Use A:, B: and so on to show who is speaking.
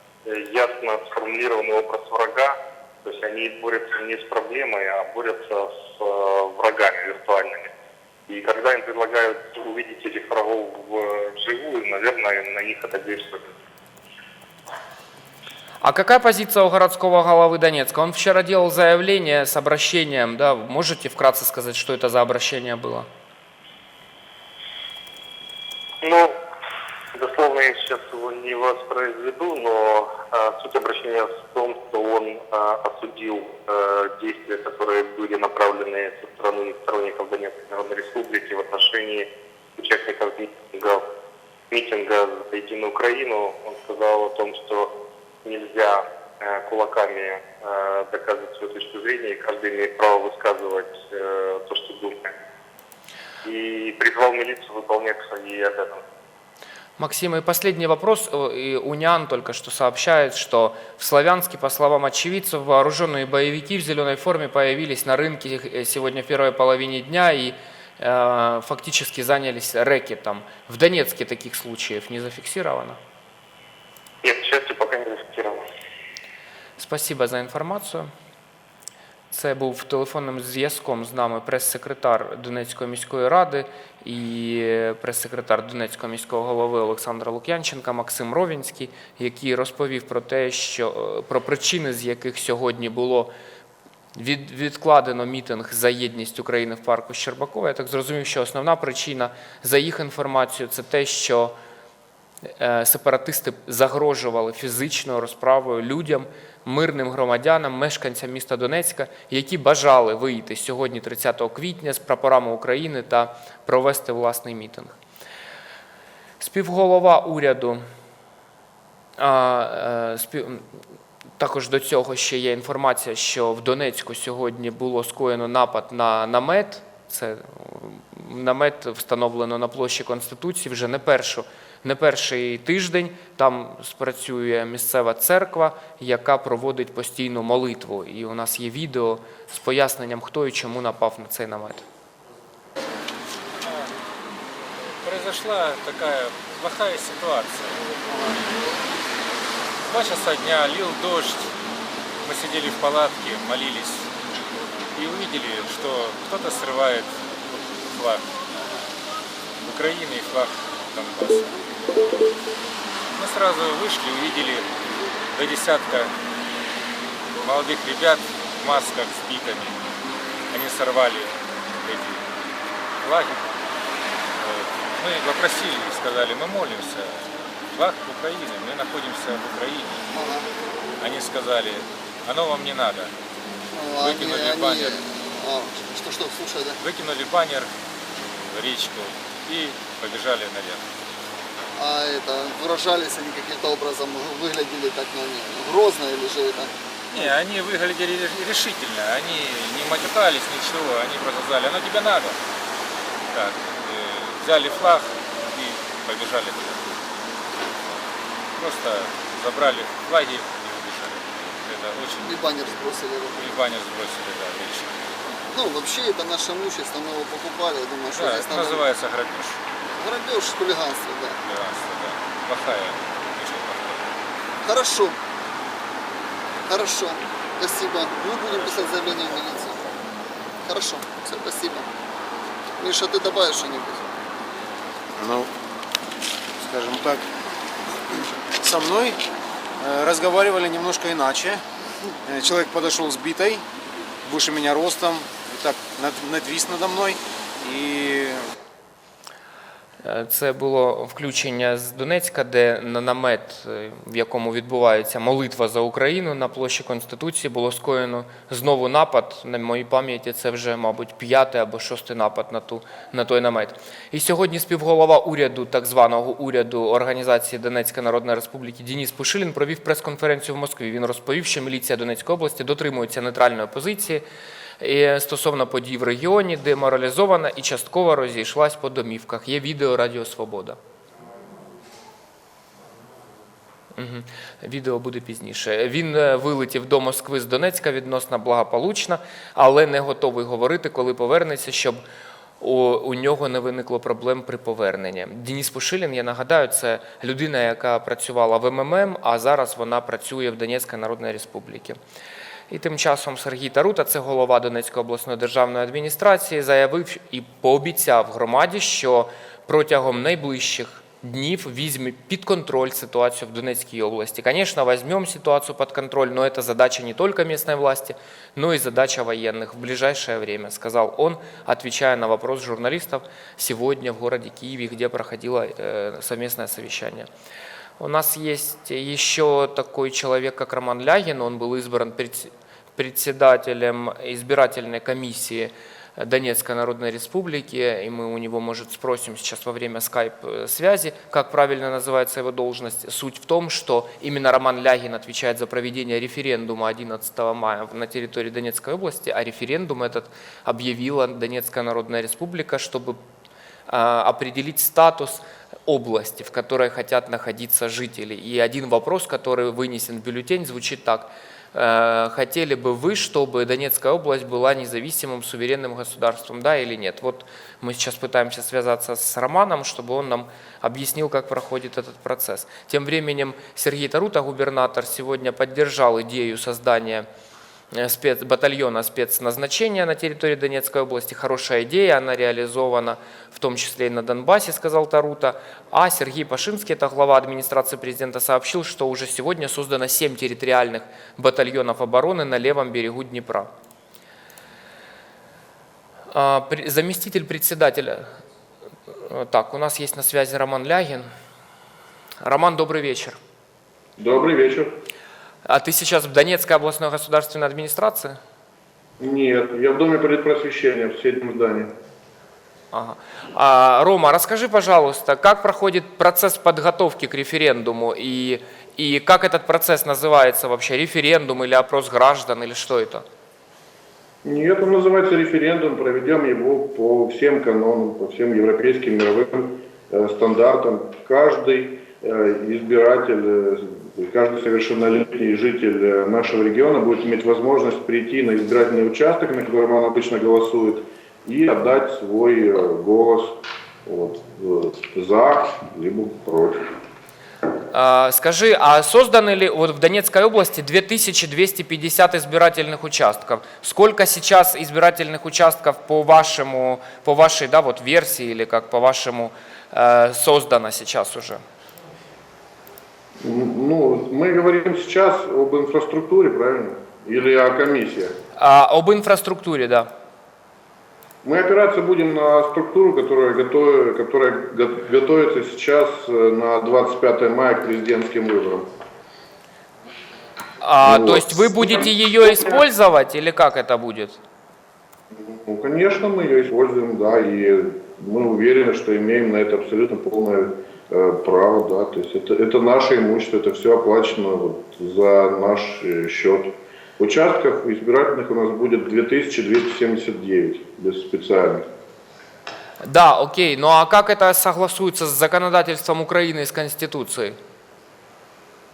A: ясно сформулированный образ врага, то есть они борются не с проблемой, а борются с э, врагами виртуальными. И когда им предлагают увидеть этих врагов вживую, наверное, на них это действует.
B: А какая позиция у городского головы Донецка? Он вчера делал заявление с обращением, да, можете вкратце сказать, что это за обращение было?
A: Ну, воспроизведу, но а, суть обращения в том, что он а, осудил а, действия, которые были направлены со стороны сторонников Донецкой Народной Республики в отношении участников митинга, митинга за Единую Украину. Он сказал о том, что нельзя э, кулаками э, доказывать свою точку зрения, и каждый имеет право высказывать э, то, что думает. И призвал милицию выполнять свои обязанности.
B: Максим, и последний вопрос. Э, И УНИАН только что сообщает, что в Славянске, по словам очевидцев, вооруженные боевики в зеленой форме появились на рынке э, сегодня в первой половине дня и э, фактически занялись рэкетом. В Донецке таких случаев не зафиксировано.
A: Нет, к счастью, пока не зафиксировано.
B: Спасибо за інформацію. Це був телефонним зв'язком з нами прес-секретар Донецької міської ради і прес-секретар Донецького міського голови Олександра Лук'янченка Максим Ровінський, який розповів про те, що е, про причини, з яких сьогодні було від, відкладено мітинг за єдність України в парку Щербакова. Я так зрозумів, що основна причина за їх інформацією це те, що е, сепаратисти загрожували фізичною розправою людям, мирним громадянам, мешканцям міста Донецька, які бажали вийти сьогодні, 30 квітня, з прапорами України та провести власний мітинг. Співголова уряду а, е, спів... Також до цього ще є інформація, що в Донецьку сьогодні було скоєно напад на намет. Це намет встановлено на площі Конституції вже не першу, не перший тиждень там спрацює місцева церква, яка проводить постійну молитву. І у нас є відео з поясненням, хто і чому напав на цей намет.
C: Произошла така плохая ситуація. Два часа дня лил дощ. Ми сиділи в палатці, молились і увидели, що хтось зриває срывает флаг України і флаг Донбасу. Мы сразу вышли, увидели до десятка молодых ребят в масках с битами. Они сорвали эти флаги. Мы попросили, сказали, мы молимся. Флаг Украины, мы находимся в Украине. Они сказали, оно вам не надо.
D: Ну,
C: Выкинули баннер.
D: А, что, что, слушай, да?
C: Выкинули баннер в речку и побежали наверх.
D: А это, выражались они каким-то образом, выглядели так, ну, не- грозно или же это?
C: Не, они выглядели ре- решительно, они не матюкались, ничего, они просто сказали, оно тебе надо. Так, э, взяли флаг и побежали туда. Просто забрали флаги и убежали. Это
D: И
C: очень...
D: баннер сбросили. да.
C: И баннер сбросили, да, речку.
D: Ну, вообще, это наше имущество, мы его покупали, я думаю, что
C: Да,
D: здесь
C: это
D: надо...
C: называется грабеж.
D: Грабеж, хулиганство, да.
C: Хулиганство, да. Плохая, очень плохая.
D: Хорошо. Хорошо. Спасибо. Мы будем писать заявление в милицию. Хорошо. Все, спасибо. Миша, ты добавишь что-нибудь?
E: ну, скажем так, со мной э, разговаривали немножко иначе. Э, Человек подошел с битой, выше меня ростом, и так над- надвис надо мной. И
B: Це було включення з Донецька, де на намет, е, в якому відбувається молитва за Україну на площі Конституції, було скоєно знову напад. На моїй пам'яті це вже, мабуть, п'ятий або шостий напад на, ту, на той намет. І сьогодні співголова уряду, так званого уряду Організації Донецька Народної Республіки Дініс Пушилін провів прес-конференцію в Москві. Він розповів, що міліція Донецької області дотримується нейтральної позиції. І стосовно подій в регіоні, деморалізована і частково розійшлась по домівках. Є відео Радіо Свобода. Мгм. Відео буде пізніше. Він е, вилетів до Москви з Донецька відносно благополучно, але не готовий говорити, коли повернеться, щоб у, у нього не виникло проблем при поверненні. Дініс Пушилін, я нагадаю, це людина, яка працювала в МММ, а зараз вона працює в Донецькій Народній Республіці. І тим часом Сергій Тарута, це голова Донецької обласної державної адміністрації, заявив і пообіцяв громаді, що протягом найближчих днів візьме під контроль ситуацію в Донецькій області. Конечно, возьмем ситуацію під контроль, но это задача не только местной власти, но и задача военных в ближайшее время, сказал он, отвечая на вопрос журналистов сьогодні в городе Киеве, где проходило э, совместное совещание. У нас есть еще такой человек, как Роман Лягин, он был избран председателем избирательной комиссии Донецкой Народной Республики, и мы у него, может, спросим сейчас во время скайп-связи, как правильно называется его должность. Суть в том, что именно Роман Лягин отвечает за проведение референдума 11 мая на территории Донецкой области, а референдум этот объявила Донецкая Народная Республика, чтобы а, определить статус области, в которой хотят находиться жители. И один вопрос, который вынесен в бюллетень, звучит так. Э, Хотели бы вы, чтобы Донецкая область была независимым суверенным государством, да или нет? Вот мы сейчас пытаемся связаться с Романом, чтобы он нам объяснил, как проходит этот процесс. Тем временем Сергей Тарута, губернатор, сегодня поддержал идею создания спец, батальона спецназначения на территории Донецкой области. Хорошая идея, она реализована в том числе и на Донбассе, сказал Тарута. А Сергей Пашинский, это глава администрации президента, сообщил, что уже сегодня создано 7 территориальных батальонов обороны на левом берегу Днепра. А, Заместитель председателя. э, Так, у нас есть на связи Роман Лягин. Роман, добрый вечер.
F: Добрый вечер.
B: А ты сейчас в Донецкой областной государственной администрации?
F: Нет, я в Доме политпросвещения в соседнем здании.
B: Ага. А, Рома, расскажи, пожалуйста, как проходит процесс подготовки к референдуму и, и как этот процесс называется вообще? Референдум или опрос граждан или что это?
F: Нет, он называется референдум. Проведем его по всем канонам, по всем европейским мировым э, стандартам. Каждый э, избиратель, э, каждый совершеннолетний житель э, нашего региона будет иметь возможность прийти на избирательный участок, на котором он обычно голосует, и отдать свой э, голос вот, э, за либо против.
B: А, Скажи, а созданы ли вот в Донецкой области 2250 избирательных участков? Сколько сейчас избирательных участков по вашему, по вашей, да, вот версии или как по вашему создано сейчас уже?
F: Ну, мы говорим сейчас об инфраструктуре, правильно? Или о комиссиях?
B: А, об инфраструктуре, да.
F: Мы опираться будем на структуру, которая, готовит, которая го- готовится сейчас э, на 25 мая к президентским выборам.
B: А,
F: Ну
B: то
F: вот.
B: есть вы будете ее использовать или как это будет?
F: Ну, конечно, мы ее используем, да, и мы уверены, что имеем на это абсолютно полное право, да, то есть это, это наше имущество, это все оплачено вот за наш э, счет. Участков избирательных у нас будет 2279 без специальных.
B: Да, окей. Ну а как это согласуется с законодательством Украины и с Конституцией?